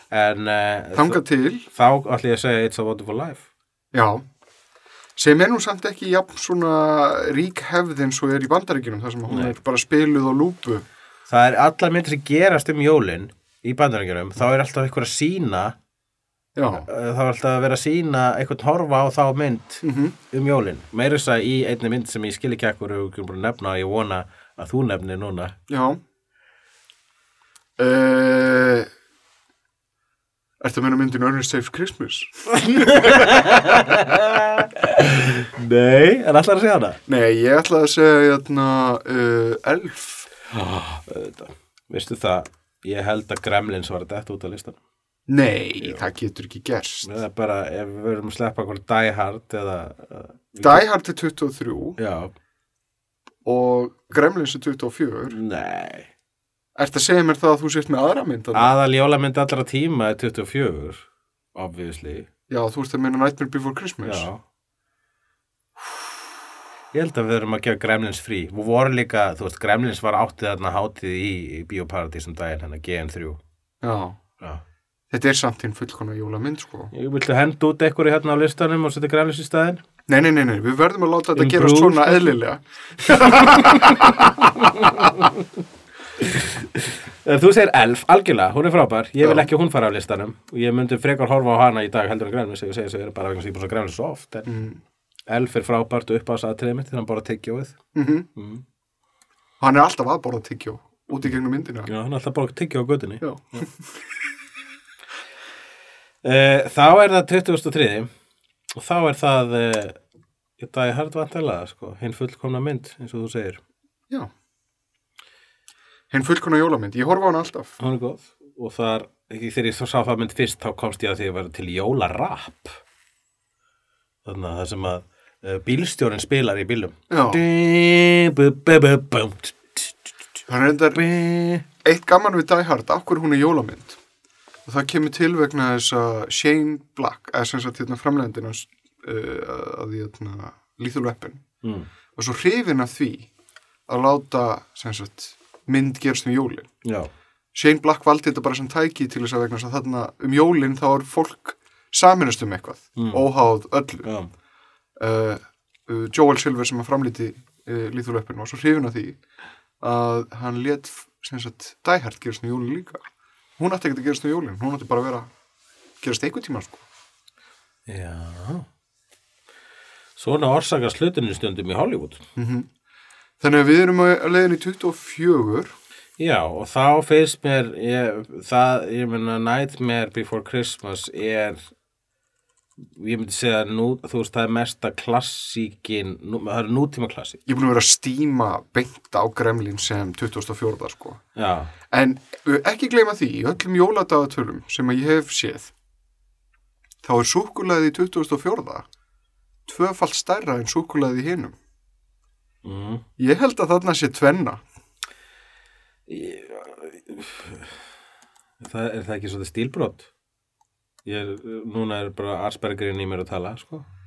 en uh, þá ætla ég að segja It's a Wonderful Life já. Sem er nú samt ekki jafn svona rík hefð eins og er í bandaríkjunum þar sem hún Nei. er bara spiluð á lúpu. það er allar myndir sem gerast um jólin í bandarækjunum, þá er alltaf einhver að sína Já. þá er alltaf að vera að sína einhvern horfa á þá mynd Mhm. um jólin meira þess að í einni mynd sem ég skil ekki ekkur og ekki búin að nefna og ég vona að þú nefnir núna Já. Uh, Ertu að meina myndin Ernest Saves Christmas? Nei, en allar að segja hana Nei, ég ætlaði að segja hérna, uh, Elf. Auðvitað. Veistu það, ég held að Gremlins var að detta út af listan Nei, það getur ekki gerst. Það er bara, ef við verum að sleppa okkur Die Hard eða uh, Die Hard er 23 Já, og Gremlins er 24. nei Ertu að segja mér það að þú sért með aðra mynd? Aðal jólamynd allra tíma er 24 Obviously Já, þú ert að meina Nightmare Before Christmas. Já Ég held að við erum að gefa Gremlins frí Við vorum líka, þú veist, Gremlins var áttið þarna hátíð í, í Bíóparadís um daginn, hennar GN3 Já. Já Þetta er samt hinn fullkona jólamynd, sko. Ég viltu henda út einhverju hérna á listanum og setja Gremlins í staðinn? Nei, nei, nei, nei, við verðum að láta þetta gerast svona eðlilega. Eh, Þú segir Elf, algjörlega, hún er frábær Ég vil Já. ekki að hún fara á listanum og ég myndi frekar horfa á hana í dag heldur en ef ég segja þessu bara vegna sem ég búin að Gremlins svo oft en Mm. Elf er frábært upp á þess aðtriði mitt þannig að bara tyggjóið Mm Mm. Hann er alltaf að borða tyggjó út í gegnum myndina. Já, hann er alltaf bara tyggjó á gödunni Já. Uh, þá er það 2003 og þá er það uh, þetta er hart vantilega sko, hinn fullkomna mynd eins og þú segir Já. Hinn fullkona jólamynd. Ég horfa á hann alltaf. hún er góð og þar, ekki þegar ég sá það mynd fyrst þá komst ég að því að vera til jólarap þannig að það sem að uh, bílstjórin spilar í bílum Hann er endar eitt gaman við Die Hard, akkur hún er jólamynd. Og það kemur til vegna þess að Shane Black, eða sem sagt hérna framlegandinn hans, uh, að því hérna Lethal Weapon, Mm. var svo hrifin af því að láta sem sagt mynd gerast um jólin. Já, Shane Black valdi þetta bara sem tæki til þess að vegna að þarna um jólin þá er fólk saminast um eitthvað, Mm. óháð öllu. já, uh, uh, Joel Silver sem að framlíti uh, Lethal Weapon var svo hrifin af því að hann let Hard gerast um jólin líka hún átti ekki að gerast um jólin, hún átti bara að vera gerast einhvern tíma sko. Já. Svona orsakast hlutinu stundum í Hollywood. Þannig að við erum að leiðin í 24 Já, og þá finnst mér, ég, það, ég meina, Nightmare Before Christmas er, ég myndi segja, nú, þú veist, það er mesta klassíkin, nú, það er nútíma klassík. ég er búin að vera að stíma beint á Gremlin sem 24 sko. Já, en ekki gleyma því í öllum jóladagatölum sem ég hef séð þá er súkulaði í 24 tvöfalt stærra en súkulaði í hinum mm. ég held að þarna sé tvenna það er það ekki svolítið stílbrot? Ég er, núna er bara Aspergerinn í mér að tala, sko.